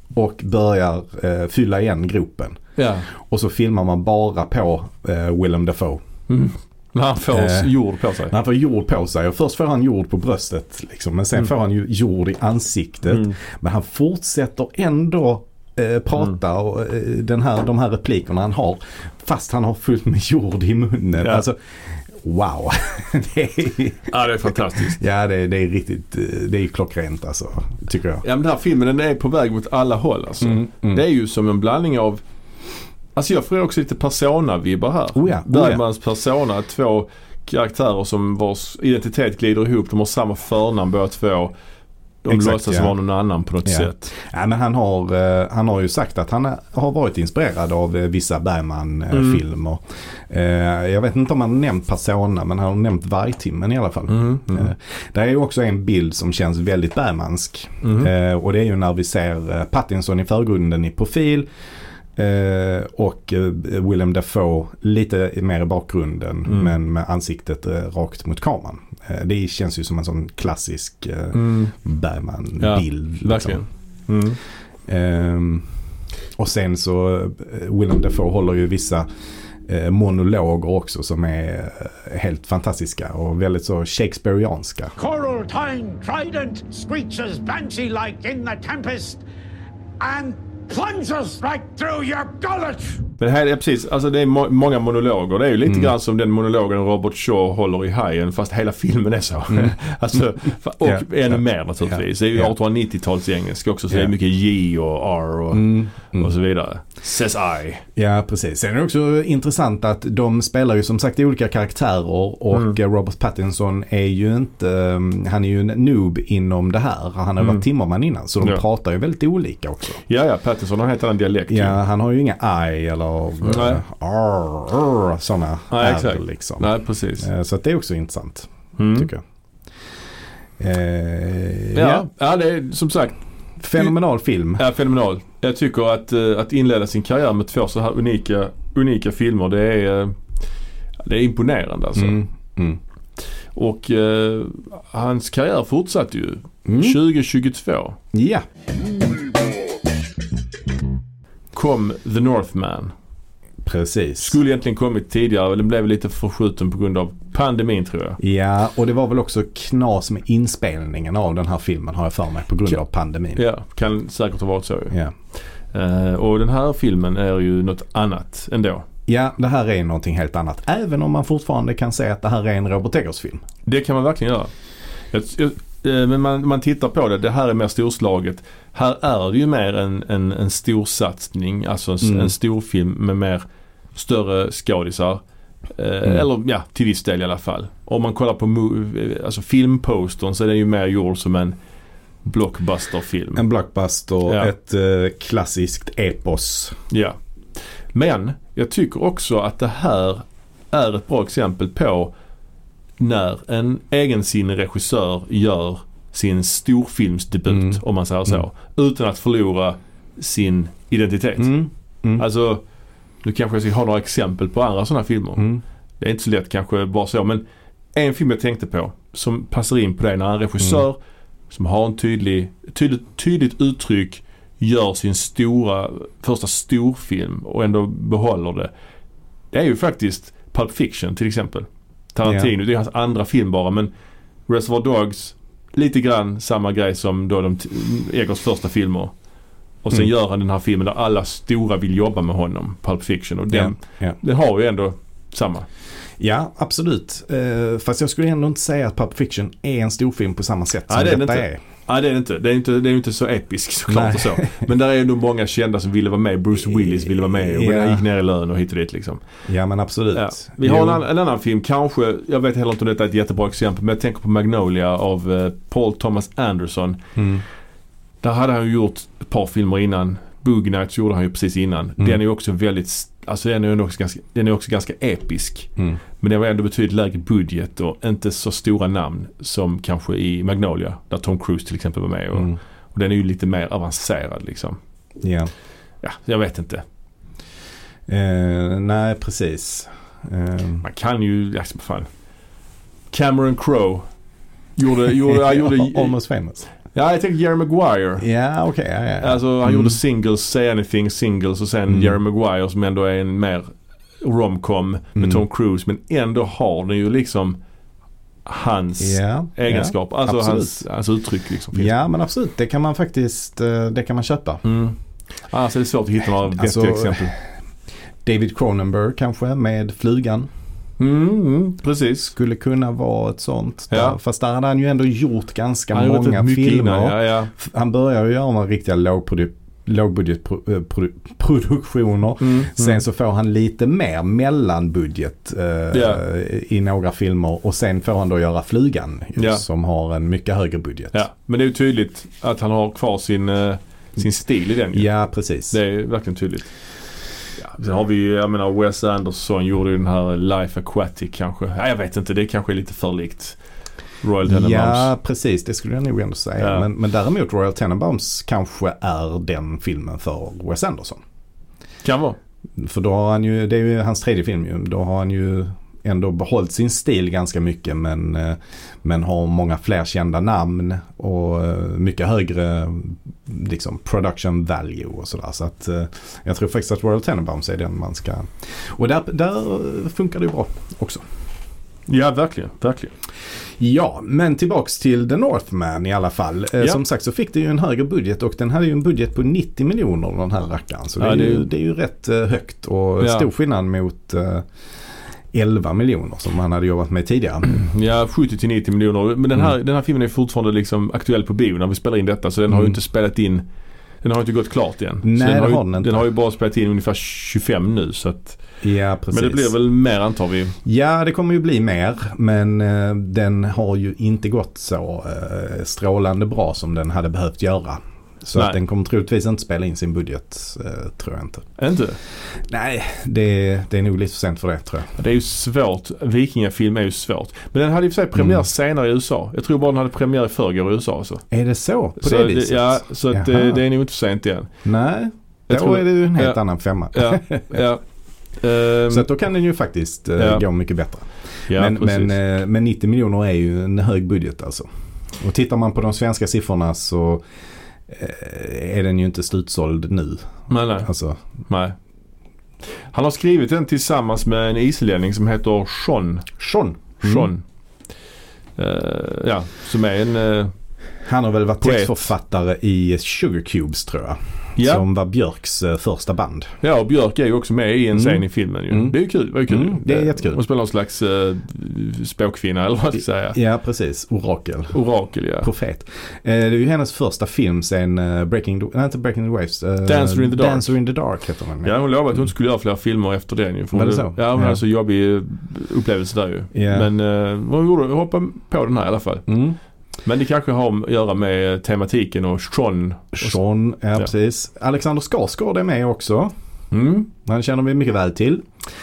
och börjar eh, fylla igen gropen. Ja. Och så filmar man bara på eh, Willem Dafoe. Mm. När han får Eh. jord på sig. När han får jord på sig och först får han jord på bröstet liksom, men sen Mm. får han ju jord i ansiktet. Mm. Men han fortsätter ändå eh, prata Mm. och, eh, den här, de här replikerna han har. Fast han har fullt med jord i munnen. Ja. Alltså, wow. det är, Ja, det är fantastiskt. ja, det, är- det är riktigt, eh, det är klockrent alltså, tycker jag. Ja, men den här filmen den är på väg mot alla håll alltså. Mm, Det är ju som en blandning av Alltså jag får också lite Persona-vibbar här. Oh ja, oh ja. Bergmans Persona, två karaktärer som vars identitet glider ihop. De har samma förnamn båda två. De Exakt, låtsas ja. vara någon annan på något Ja. sätt. Ja, men han, har, eh, han har ju sagt att han eh, har varit inspirerad av eh, vissa Mm. Bergman-filmer. Jag vet inte om han har nämnt Persona men han har nämnt Vargtimmen i alla fall. Mm, mm, Eh, Det är ju också en bild som känns väldigt Bergmansk. mm. Eh, och det är ju när vi ser eh, Pattinson i förgrunden i profil eh, och eh, Willem Dafoe lite mer i bakgrunden Mm. men med ansiktet eh, rakt mot kameran. Eh, det känns ju som en sån klassisk eh, Mm, Ja, Bergman-bild. liksom. verkligen. Mm. Ehm, och sen så eh, Willem Dafoe håller ju vissa eh, monologer också som är eh, helt fantastiska och väldigt så Shakespeareanska. Coral Tine Trident screeches banshee like in the tempest and plunges right through your gullet! Men här är precis, alltså det är må- många monologer. Det är ju Mm. lite grann som den monologen Robert Shaw håller i Hajen fast hela filmen är så. alltså, fa- och Mm. Ja, ännu ja. mer naturligtvis. Det är ju Ja. 1890-tals engelska också så det Ja. är mycket J och R och, Mm. Mm. och så vidare. Says I. Ja, precis. Sen är det också intressant att de spelar ju som sagt olika karaktärer och Mm. eh, Robert Pattinson är ju inte, um, han är ju en noob inom det här. Han har varit timmerman innan så de Mm. Ja. pratar ju väldigt olika också. Ja, ja, Pattinson har en helt annan dialekt. ju. Ja, han har ju inga I eller Typ. Nej. eh, R, R sådana Ja, R exakt. liksom. Nej, precis. Eh, Så att det är också intressant Mm. tycker jag. Eh, ja. Ja, ja, det är som sagt Fenomenal film. Ja, fenomenal. Jag tycker att, eh, att inleda sin karriär med två så här unika, unika filmer det är, eh, det är imponerande alltså. Mm. Mm. Och eh, hans karriär fortsatte ju Mm. 2022. Ja, Kom The Northman. precis. Skulle egentligen kommit tidigare men den blev lite förskjuten på grund av pandemin tror jag. Ja, och det var väl också knas med inspelningen av den här filmen har jag för mig på grund av pandemin. Ja, kan säkert ha varit så ju. Ja. Eh, och den här filmen är ju något annat ändå. ja, det här är någonting helt annat. Även om man fortfarande kan säga att det här är en Robert Eggers-film. Det kan man verkligen göra. Jag, jag, eh, men man, man tittar på det. Det här är mer storslaget. Här är det ju mer en, en, en storsatsning. Alltså en, Mm. en storfilm med mer större skådisar. Eh, Eller ja, till viss del i alla fall. Om man kollar på mo- eh, alltså filmpostern så är den ju mer gjord som en blockbusterfilm. En blockbuster, Ja. ett eh, klassiskt epos. Ja. Men jag tycker också att det här är ett bra exempel på när en egensinnig regissör gör sin storfilmsdebut, Mm. om man säger så, Mm. utan att förlora sin identitet. Mm. Mm. Alltså, nu kanske jag ska ha några exempel på andra sådana filmer. Mm. Det är inte så lätt kanske bara så men en film jag tänkte på som passar in på det när en regissör Mm. som har en tydlig, tydligt, tydligt uttryck gör sin stora, första storfilm och ändå behåller det. Det är ju faktiskt Pulp Fiction till exempel. Tarantino, det är hans andra film bara men Reservoir Dogs, lite grann samma grej som då de t- Eggers första filmer. Och sen Mm. gör han den här filmen där alla stora vill jobba med honom, Pulp Fiction. Och den, Ja. Ja. den har ju ändå samma. ja, absolut. Eh, fast jag skulle ändå inte säga att Pulp Fiction är en storfilm på samma sätt som Nej, det är detta det inte. är. Nej det är det inte. Det är inte, det är inte så episk Nej. såklart och så. Men där är ändå många kända som ville vara med. Bruce Willis ville vara med och Ja. yeah. gick ner i lön och hit och dit liksom. Ja, men absolut. Ja. Vi har Jo. en, annan- en annan film kanske, jag vet heller inte om detta är ett jättebra exempel, men jag tänker på Magnolia av eh, Paul Thomas Anderson. Mm. Där hade han ju gjort ett par filmer innan. Boogie Nights gjorde han ju precis innan. Mm. Den är ju också väldigt, s- alltså den är ju också ganska, den är också ganska episk. Mm. Men det var ändå betydligt lägre budget och inte så stora namn som kanske i Magnolia. Där Tom Cruise till exempel var med och Mm. och den är ju lite mer avancerad liksom. Ja. Ja, jag vet inte. Eh, nej, precis. Eh, Man kan ju, ja, som fan. Cameron Crowe. Gjorde, gjorde, Eh, ja, han gjorde, Almost famous. ja jag tänkte Jerry Maguire. Ja, okej. ja, ja, ja. Alltså han Mm. gjorde singles, Say Anything singles och sen Mm. Jerry Maguire som ändå är en mer romcom med Mm. Tom Cruise. Men ändå har den ju liksom hans Ja, egenskap. alltså absolut. hans, hans uttryck liksom. Ja. finns. ja, men absolut. Det kan man faktiskt eh, det kan man köpa. Mm. Annars är det svårt att hitta några vettiga Alltså- exempel. David Cronenberg kanske med Flugan Mm, mm, precis. skulle kunna vara ett sånt. Där. Ja. Fast där hade han ju ändå gjort ganska Han har gjort många rätt mycket filmer. innan. Ja, ja. F- Han börjar ju göra några riktiga lågprodu- lågbudgetproduktioner. Mm, Sen så får han lite mer mellanbudget eh, Ja. i några filmer och sen får han då göra Flugan ju, Ja. som har en mycket högre budget. Ja, men det är ju tydligt att han har kvar sin, eh, sin stil i den ju. Ja, precis. Det är verkligen tydligt. Ja, sen har vi ju, jag menar Wes Anderson gjorde ju den här Life Aquatic kanske. Ja, jag vet inte, det kanske är lite för likt Royal Tenenbaums. Ja, precis. Det skulle jag nog ändå säga. Ja. Men, men däremot Royal Tenenbaums kanske är den filmen för Wes Anderson. Kan vara. För då har han ju, det är ju hans tredje film ju. Då har han ju ändå behållit sin stil ganska mycket men, eh, men har många fler kända namn och eh, mycket högre liksom, production value och sådär. Så att eh, jag tror faktiskt att Royal Tenenbaums är den man ska... Och där, där funkar det ju bra också. Ja, verkligen. verkligen. Ja, men tillbaks till The Northman i alla fall. Eh, Ja. Som sagt så fick det ju en högre budget och den hade ju en budget på 90 miljoner den här rackaren. Så det, Ja, är det är ju, ju- det är ju rätt eh, högt och Ja. stor skillnad mot eh, 11 miljoner som han hade jobbat med tidigare. Ja, 70 till 90 miljoner. Men den Mm. här, den här filmen är fortfarande liksom aktuell på bio när vi spelar in detta. Så den har ju Mm. inte spelat in. Den har ju inte gått klart än. Nej, så det den har, har ju, den inte. den har ju bara spelat in ungefär 25 nu. Så att, Ja, precis. men det blir väl mer antar vi. Ja, det kommer ju bli mer. Men eh, den har ju inte gått så eh, strålande bra som den hade behövt göra. Så Nej. att den kommer troligtvis inte spela in sin budget, eh, tror jag inte. Inte? Nej, det, det är nog lite för sent för det tror jag. Det är ju svårt. Vikingafilm är ju svårt. Men den hade i och för sig premiär Mm. senare i USA. Jag tror bara den hade premiär i förrgår i USA. Så. Är det så? På alltså. så det viset? ja, så att, eh, Jaha. det är nog inte för sent än. Nej, Jag då tror- är det ju en helt Ja. annan femma. Ja, ja. Ehm, Så att då kan den ju faktiskt eh, Ja. gå mycket bättre. ja, men, precis. men, eh, men 90 miljoner är ju en hög budget alltså. Och tittar man på de svenska siffrorna så eh, är den ju inte slutsåld nu. nej, nej. Alltså, Nej. Han har skrivit den tillsammans med en islänning som heter Sean. Sean. Mm. Sean. Eh, ja, som är en... eh, Han har väl varit Poet. textförfattare i Sugar Cubes tror jag. ja, Som var Björks eh, första band. ja, och Björk är ju också med i en Mm. scen i filmen ju. Mm. Det är ju kul. Det, var ju kul. Mm, det är jättekul. Hon spelar någon slags eh, spåkvinna eller vad man ska säga. Ja, precis. Orakel. Orakel ja. Profet. Eh, det är ju hennes första film sen eh, Breaking the, nej, inte Breaking the Waves. eh, Dancer in the Dark. Dancer in the Dark heter den. Ja, hon lovade att hon inte skulle göra fler filmer efter den ju. För Var hon, det så? Ja, hon Ja. hade så jobbig eh, upplevelse där ju. Ja. Men eh, hon gjorde, hoppade på den här i alla fall. Mm. Men det kanske har att göra med tematiken och Sean. Sean, ja, Ja. precis. Alexander Skarsgård är med också. Mm. Han känner vi mycket väl till.